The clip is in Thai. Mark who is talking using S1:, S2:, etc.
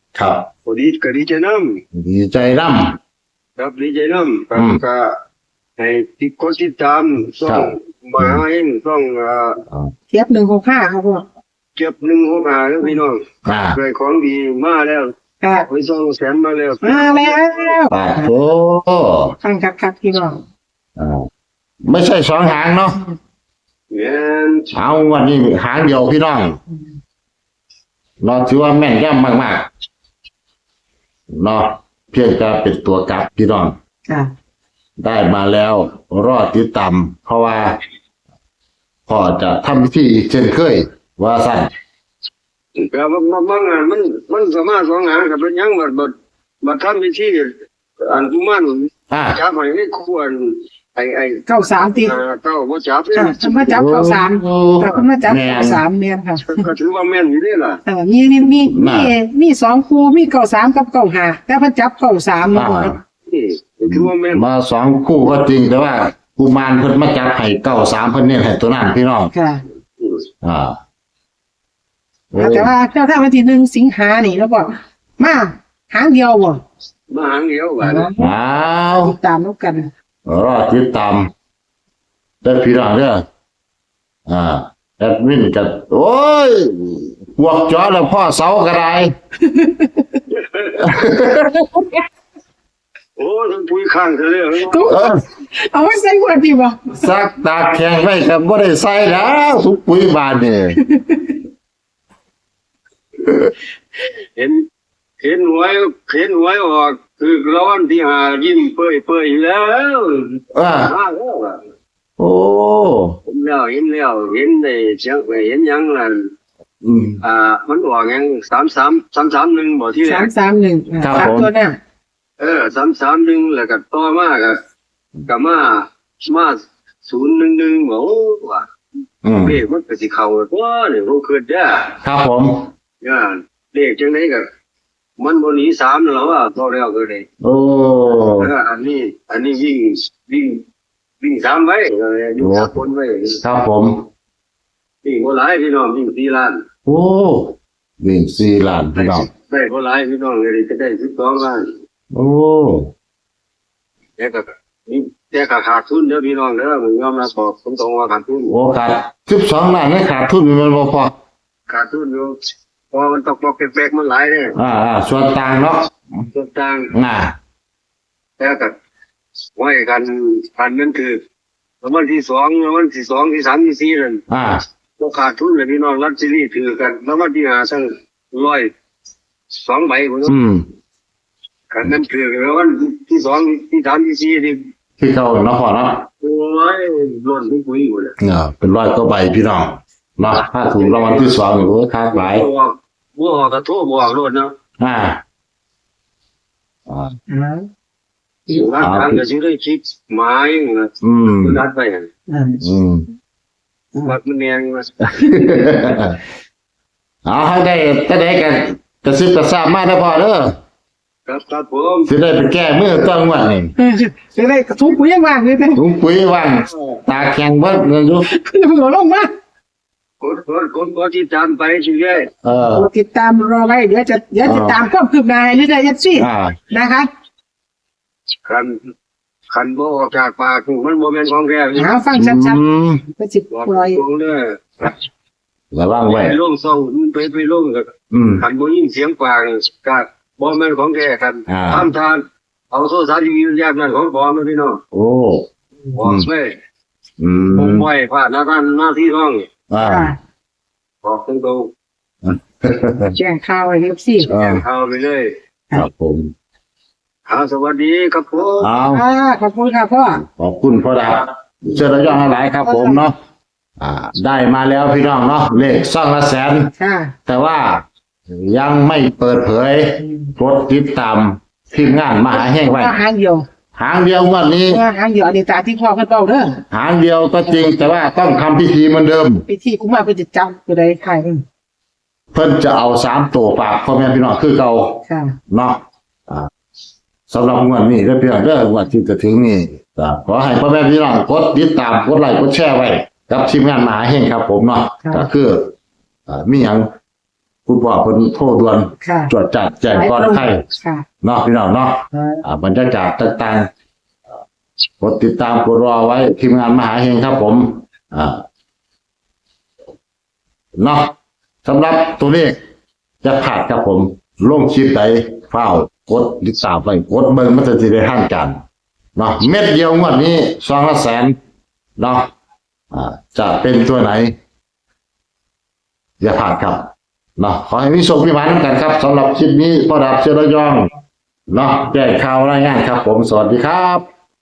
S1: ครับ
S2: พอดีก็ดีใจน้ำ
S1: ดีใจนำ
S2: ครับดีใจน้ำ
S1: อืม
S2: ก็ให้ติดคนติดตามส่
S1: ครั
S2: อบงมาให้ส่องเอ่อ
S3: เทียบหนึ่งหกห้าครับพ่อ
S2: เก็บหนึ่งหกหาแล้วพี่น้อง
S1: อ่า
S2: เคยของดีมาแล้ว
S3: ค่ะ
S2: ไปส่องแสนมาแล้ว
S3: มาแล้ว
S1: ปาโอ้
S3: ฟังคักๆพี่น้อง
S1: อ่าไม่ใช่สองหางเนาะ
S2: แม่น
S1: เอาวันนี้หางเดียวพี่น้องเราถือว่าแม่นย่ำมากๆเนาะเพียงแต่เป็นตัวกลับพี่น้อง
S3: ค่ะ
S1: ได้มาแล้วรอดติดตามเพราะว่าพ่อจะทำพิธีเช่นเคย ว่าสั้น
S2: แต่ว่าบางบางงานมันมันสามารถสองงานกับเป็นหยังบัดบัดบัดทำพิธีอันกุมาร
S1: อ่า
S2: จับให้ไม่ควรไอ้ไอ้
S3: เก้าสามตี
S2: อ่าเก้าบ่จับเนี่ย
S3: ค่ะจะมาจับเก้าสาม
S1: โอ้
S3: ค่ะคุณมาจับ
S1: แม่น
S3: เก้าสามเมียนค่ะ
S2: ก็ถือว่าแม่นอยู่นี่ล่ะ
S3: เออมีมีมี
S1: น่ะ
S3: มีมีสองคู่มีเก้าสามกับเก้าห้าแต่เพันจับเก้าสามมา
S1: อ่า
S2: นี่ถือว่าแม่น
S1: มาสองคู่ก็จริงแต่ว่ากุมารเพิ่นมาจับให้เก้าสามเพิ่นเนี่ยให้ตัวนั้นพี่น้อง
S3: ค่ะ
S1: อ่าโอ้
S3: แต่ว่าเจ้าท่าวันที่หนึ่งสิงหานี่แล้วบอกมาหางเดียวบ่
S2: มาหางเดียวบัด
S1: อ้าว
S3: ติดตามแล้วกัน
S1: รอติดตามได้พี่น้องเด้ออ่าแอดมินก็โอ้ยพวกจอแล้วพ่อเสากระได
S2: โอ้ทั้งปุ้ยข้างเธอเลย
S3: กู
S1: เออ
S3: เอาไว้ใส่หัวดีบ่
S1: ซักตากแข็งไว้ก็บ่ได้ใส่แล้วทุกปุ๋ยบานนี่
S2: เห็น เห็นหวยเห็นหวยออกคือร้อนที่หายิ้มเปื่อยเปื่อยแล้ว
S1: อ่า
S2: มาแล้วอะ
S1: โอ้
S2: ผมแล้วเห็นแล้วเห็นได้เสียงเห็นหยังล่ะ
S1: อืม
S2: อ่า มันออกหยังสามสามสามสามหนึ่งบ่ที่แร
S3: สากมสามหนึ่ง
S1: ครับ
S3: สาม
S1: ผม
S3: ตัวหน้า
S2: เออสามสามหนึ่งแล้วก็ต่อมาก็ก็มามาศูนย์หนึ่งหนึ่งบ่ว่า
S1: อืม
S2: เลขมันก็สิเข้าตัวนี่บ่คิดเด้อ
S1: ครับผม
S2: ย่าเลขจังไดก็มันบ่หนีสามแล้วว่าพอแล้วก็ได้
S1: โอ้
S2: เอออันนี้ อันนี้วิ่งวิ่งวิ่งสามไว้เอออยู่สามคนไว้
S1: ครับผม
S2: วิ่งบ่หลายพี่น้องวิ่งสี่ล้าน
S1: โอ้วิ่งสี่ล้านพี่น้อง
S2: ได้ก็หลายพี่น้องเลยจะได้สิบสองล้าน
S1: โอ้
S2: แต่ก็นี่แต่ก็ขาดทุนเด้อพี่น้องเด้อผมยอมรับบอกตรงๆว่าขาดทุน
S1: โอ้ขาดสิบสองล้านนี่ขาดทุนมันบ่พอ
S2: ขาดทุนอยู่เพราะมันตกปอกแปลกๆมันหลายเนี่ย
S1: อ่าอ่าส่วนต่างเนาะ
S2: ส่วนต่าง
S1: อ่า
S2: แต่ก็ไว้กันพันนั่นคือวันที่สองวันที่สองที่สามที่สี่นั่น
S1: อ่า
S2: ก็ขาดทุนเลยพี่น้องรัดซีรีส์ถือกัน แล้ววันที่หาทั้งร้อยสองใบผม
S1: อืม
S2: กันนั่นถือกันแล้ววันที่สองที่สามที่สี่นี่
S1: คือเก่าเนาะพ่อเนาะ
S2: โอ้ยล้นทุกปุ๋ยอยู่เลย
S1: เออเป็นร้อยก็ใบพี่น้อง เนาะถ้าถูกรางวัลที่สองนี่โอ้ค้าหลาย
S2: บอกบอกกระโทษบอกรถเนาะ
S1: อ่าอ่า
S3: อ่า
S2: ร้านทางก็ซื้อได้คิดหมายนะ
S1: อืม
S2: รัดไปหั่น
S3: อ่า
S1: อืม
S2: วัดมันแนงมา
S1: เอาให้ได้จะได้กันกระซิบกระซาบมาได้อพอเด้อ
S2: ครับครับผม
S1: สิได้ไปแก้มือต้นงวดนี่
S3: เออจะได้กระทุ้งปุ๋ยยังว่างเลยนะ
S1: ถุงปุ๋ยว่างตาแข็งเบิดเงินอยู่
S3: เพิ่งเอาลงมา ก
S2: ดกดกดกดที่ตามไปชื่อแย่
S1: เออ
S3: ติดตามรอไว้เดี๋ยวจะเดี๋ยวจะตามความคืบหน้าให้เรื่อยๆยัดซี่
S1: อ่า
S3: นะคะ
S2: คันคันโบออกจากปากมันโมเมนของแก
S3: หาฟังชัด
S1: อืม
S3: ๆก็จิบ
S2: บอก
S3: ปล่อย
S2: ตรงเด้อ
S1: ระวังไว้
S2: ไปล่งซ่องมันไปไปล่งกับ
S1: อืม
S2: คันโบยินเสียงปากกับบอมแมนของแกกัน
S1: อ่า
S2: ทำทานเอาโซ่สารทีวียากนั่นของบอมนะพี่น้อง
S1: โอ้
S2: บอกไม่
S1: อื
S2: ผม
S1: ม
S2: ปล่อยผ่านหน้าที่หน้าที่ร้อง
S1: อ่า
S3: ค่ะ
S2: บอกตรง
S3: แจ้งข่าวให้ยัดซี่
S2: ๆแจ้งข่าวไปเลย
S1: ครับผม
S2: หาสวัสดีครับผม
S1: เอา
S3: อ่าขอบคุณค่ะพ่อ
S1: ขอบคุณพ่อดาบเชิญระยองหลายครับผมเนาะอ่า ได้มาแล้วพี่น้องเนาะเลขซ่องละแสน
S3: ค่ะ
S1: แต่ว่ายังไม่เปิดเผยกดติดตามทีมงานมหาแห้งไว้
S3: ว่าหางเดียว
S1: หางเดียวงวันนี้
S3: ว่าหางเดียวอันนี้ตาที่พ่อเพิ่นเบ้าเด้อ
S1: หางเดียวก็จริง แต่ว่าต้องทำพิธีเหมือนเดิม
S3: ไปที่กูมาเพิ่นจะจำตัวใดใครเพิ่น
S1: เพิ่นจะเอาสามตัวปากพ่อแม่พี่น้องคือเก่า
S3: ค่ะ
S1: เนาะอ่าสำหรับงวดนี้เด้อพี่น้องเด้องวดที่จะถึงนี้ก็ขอให้พ่อแม่พี่น้องกดติดตามกดไลค์กดแชร์ไว้กับทีมงานมหาแห่งครับ ผมเนาะก็คืออ่ามีหยัง คุณพ่อเพิ่นโทรด่วน
S3: ค่ะ
S1: ตรวจจัดแจ้งก่อนไข้
S3: ค่ะ
S1: เนาะพี่น้องเนาะ
S3: เออ
S1: อ่าบรรยากาศต่างๆกดติดตามกดรอไว้ทีมงานมหาเฮงครับผม อ่าเนาะสำหรับตัวเลขจะขาดครับผมลงคลิปใดเฝ้ากดติดตามไปกดเบิ่งมันจะสิได้ห้างกันเนาะเม็ดเดียวงวดนี้สองละแสนเนาะอ่าจะเป็นตัวไหน อย่าผ่านครับ เนาะขอให้มีโชคมีหมายนกันครับสำหรับคลิปนี้พ่อดาบเชยระยองเนาะแจ้งข่าวรายงานครับ ผมสวัสดีครับ